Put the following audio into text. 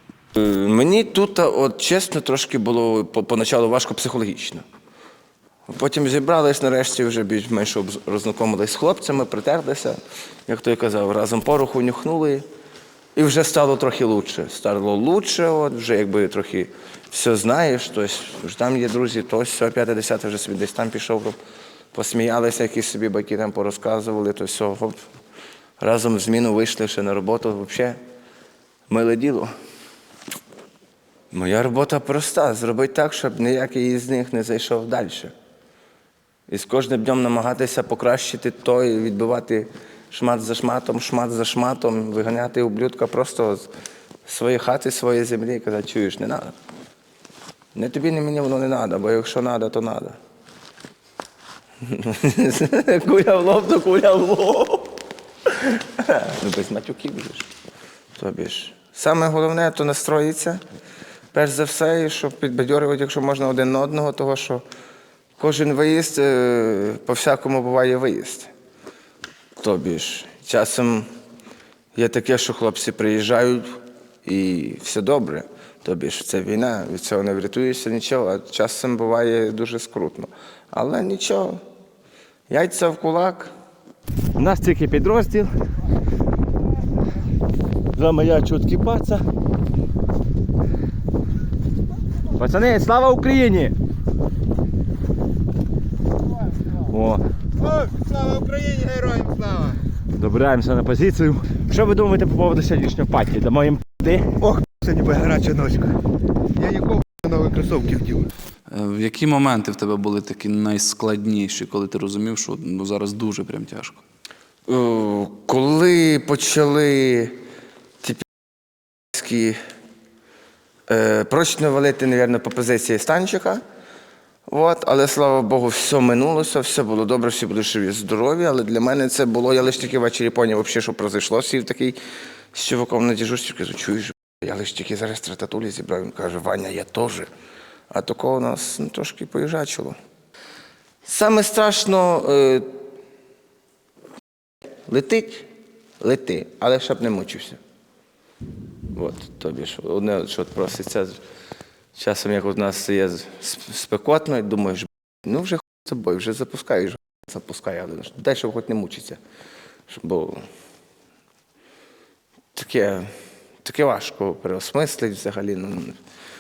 Е, Мені тут, от чесно, трошки було поначалу важко психологічно. Потім зібрались нарешті, вже більш-менш рознакомились з хлопцями, притерлися, як той казав, разом пороху нюхнули. І вже стало трохи лучше. Стало лучше, от вже якби трохи все знаєш, тобто вже там є друзі, то все, п'яте, десяте вже собі десь там пішов, посміялися, якісь собі баки там порозказували, то все, хоп. Разом зміну вийшли ще на роботу, взагалі. Миле діло. Моя робота проста зробити так, щоб ніякий із них не зайшов далі. І з кожним днем намагатися покращити то і відбивати шмат за шматом, шмат за шматом, виганяти ублюдка просто з своєї хати, з своєї землі і казати, чуєш, не треба. Не тобі, не мені воно не треба, бо якщо треба, то треба. куля в лоб, то куля в лоб. ну, без матюків ж. Тобі ж. Саме головне то настроїться. Перш за все, щоб підбадьорювати, якщо можна один одного, того що кожен виїзд, е, по-всякому буває виїзд. Тобі ж, часом є таке, що хлопці приїжджають і все добре. Тобі ж це війна, від цього не врятуєшся нічого, а часом буває дуже скрутно. Але нічого. Яйця в кулак. У нас тільки підрозділ. Два моя чуткі паца. Пацани, слава Україні! О, Слава Україні, героям слава! добираємося на позицію. Що ви думаєте по поводу сьогоднішнього паті? Дамо їм п***ди? Ох, сьогодні буде гаряча ночка. Я нікого нові кросовки вдів. Е, В які моменти в тебе були такі найскладніші, коли ти розумів, що ну, зараз дуже прям тяжко? Коли почали ті прочно валити, мабуть, по позиції станчика. От, але слава Богу, все минулося, все було добре, всі були живі, здорові. Але для мене це було, я лише тільки ввечері поняв, взагалі, що произошло. Сів такий з чуваком на дежурстві, кажу, чуєш, я лише тільки зараз трататулі зібрав. Він каже, Ваня, я теж. А такого нас ну, трошки поїжачило. Саме страшно е, летить, лети, але щоб не мучився. От, тобі ж, одне, що проситься, часом, як у нас є спекотно, і думаєш, ну вже з собою, вже запускаєш, запускай, але щоб хоч не мучиться. Бо таке, таке важко переосмислити взагалі. Ну,